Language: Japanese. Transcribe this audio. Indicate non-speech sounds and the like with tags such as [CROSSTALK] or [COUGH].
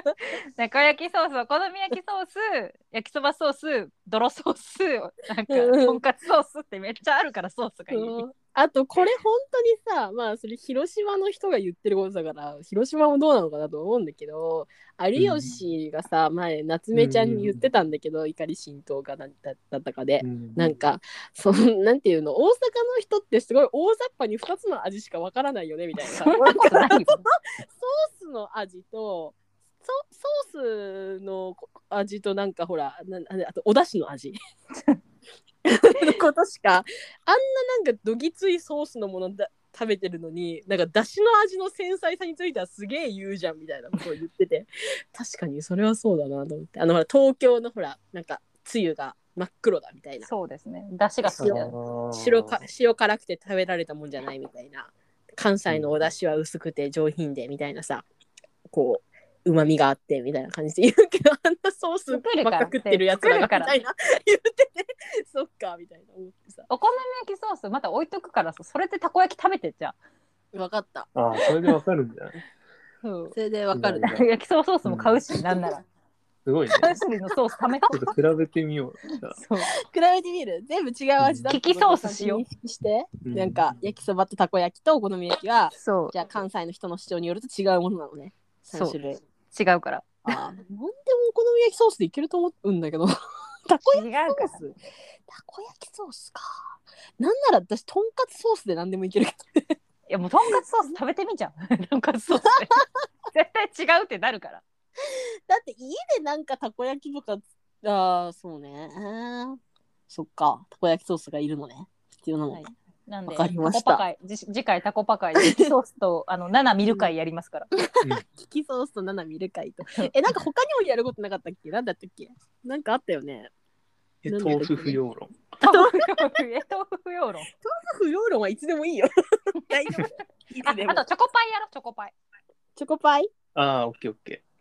たこ焼きソース、お好み焼きソース、焼きそばソース、泥ソース、なんか、うんとんかつソースってめっちゃあるから、ソースがいい。そうあとこれ本当にさまあそれ広島の人が言ってることだから広島もどうなのかなと思うんだけど有吉がさ、前夏目ちゃんに言ってたんだけど、怒り浸透がだだったかで、なんかそのなんていうの大阪の人ってすごい大雑把に2つの味しかわからないよねみたいなそんなことないよ。ソースの味とソソースの味となんかほらなああとお出汁の味のことしかあんななんかどぎついソースのものだ食べてるのになんか出汁の味の繊細さについてはすげえ言うじゃんみたいなことを言ってて確かにそれはそうだなと思ってあのほら東京のほらなんかつゆが真っ黒だみたいなそうですね。出汁が好きだ。白か塩辛くて食べられたもんじゃないみたいな関西のお出汁は薄くて上品でみたいなさこううまみがあってみたいな感じで言うけどあんなソース作るばかっらか食ってるやつらがみ作るからたいな言ってねそっかみたいな思ってさお好み焼きソース、また置いとくからさ、それでたこ焼き食べてっちゃ分かったああ、それでわかるんじゃないうん。それで分かるうん焼きそばソースも買うし、なんなら。すごいね。 3種類のソース試ちょっと比べてみよう。じゃあそう。比べてみる全部違う味だってことを利きソースしよう認識してうなんか焼きそばとたこ焼きとお好み焼きはそうじゃあ関西の人の主張によると違うものなのね3種類違うから。あーなんでもお好み焼きソースでいけると思うんだけどたこ焼き違うから。ソースたこ焼きソースかなんなら私とんかつソースで何でもいけるけどいやもうとんかつソース食べてみじゃん。とんかつソースで絶対違うってなるから。 [LAUGHS] だって家でなんかたこ焼きとかあーそうねそっかたこ焼きソースがいるのね必要なのね、はいなんでわかりましたタコパ会じ次回タコパ会でソースとあの7見る会やりますから。キキソースとナナミルカイ [LAUGHS] とえなんか他にもやることなかったっけなんだったっけなんかあったよねえ豆腐不要論。豆腐え豆腐用論。不要論はいつでもい [LAUGHS] いよ大丈夫いああつとチでョもコパイやろチョコパイ。チョコパイああ、オッケーオッケ